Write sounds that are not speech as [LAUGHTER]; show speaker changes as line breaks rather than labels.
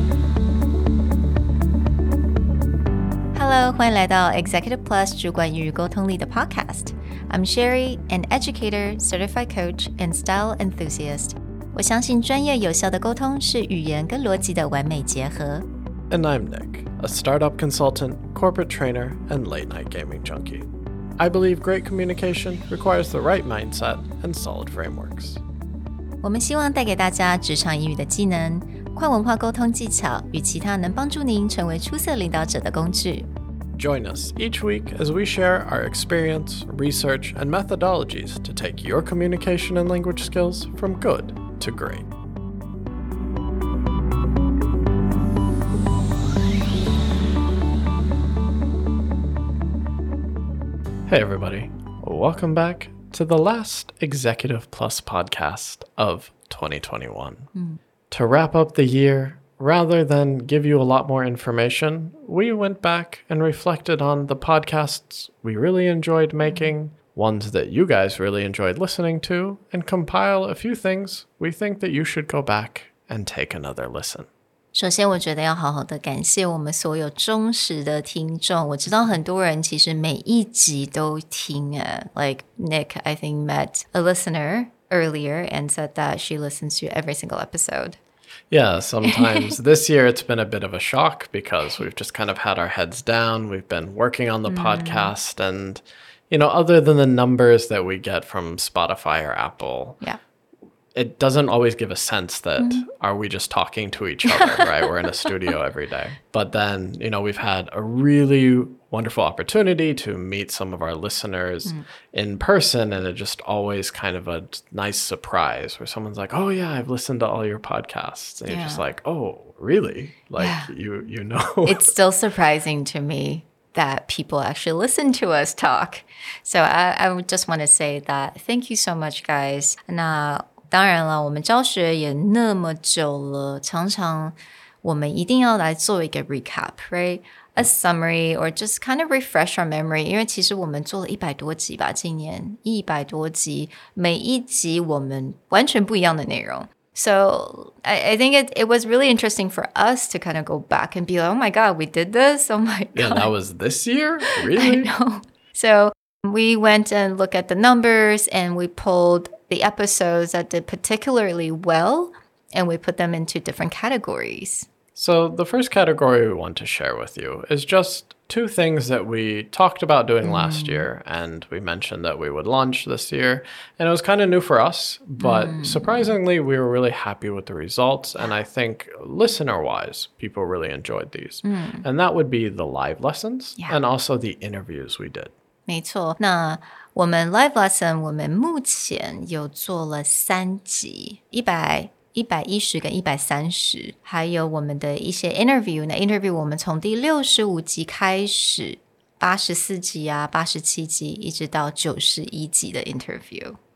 ？Hello，欢迎来到 Executive Plus 主管与沟通力的 Podcast。I'm Sherry, an educator, certified coach, and style enthusiast。我相信专业有效的沟通是语言跟逻辑的完美结合。
And I'm Nick, a startup consultant, corporate trainer, and late night gaming junkie. I believe great communication requires the right mindset and solid frameworks.
我们希望带给大家职场英语的技能、跨文化沟通技巧与其他能帮助您成为出色领导者的工具。
Join us each week as we share our experience, research, and methodologies to take your communication and language skills from good to great. Hey, everybody. Welcome back to the last Executive Plus podcast of 2021. Mm. To wrap up the year, rather than give you a lot more information, we went back and reflected on the podcasts we really enjoyed making, ones that you guys really enjoyed listening to, and compile a few things we think that you should go back and take another listen.
首先，我觉得要好好的感谢我们所有忠实的听众。我知道很多人其实每一集都听啊，like Nick, I think met a listener earlier and said that she listens to every single episode.
Yeah, sometimes [LAUGHS] this year it's been a bit of a shock because we've just kind of had our heads down. We've been working on the mm. podcast and you know, other than the numbers that we get from Spotify or Apple.
Yeah
it doesn't always give a sense that mm. are we just talking to each other, [LAUGHS] right? We're in a studio every day. But then, you know, we've had a really wonderful opportunity to meet some of our listeners mm. in person and it just always kind of a nice surprise where someone's like, "Oh yeah, I've listened to all your podcasts." And yeah. you're just like, "Oh, really?" Like yeah. you you know.
it's still surprising to me that people actually listen to us talk. So I, I just want to say that thank you so much, guys. 那当然了，我们教学也那么久了，常常我们一定要来做一个 recap，right？a summary or just kind of refresh our memory. memory，因为其实我们做了一百多集吧，今年一百多集，每一集我们完全不一样的内容。So I, I think it, it was really interesting for us to kind of go back and be like, oh my god, we did this. Oh my god.
Yeah, that was this year? [LAUGHS] Really?
I know. So we went and looked at the numbers and we pulled the episodes that did particularly well and we put them into different categories.
So, the first category we want to share with you is just two things that we talked about doing mm. last year, and we mentioned that we would launch this year. And it was kind of new for us, but mm. surprisingly, we were really happy with the results. And I think listener wise, people really enjoyed these. Mm. And that would be the live lessons yeah. and also the interviews we did.
没错，那我们 live lesson 我们目前有做了三集，一百一百一十跟一百三十，还有我们的一些 interview。那 interview 我们从第六十五集开始，八十四集啊，八十七集，一直到九十一集的 interview。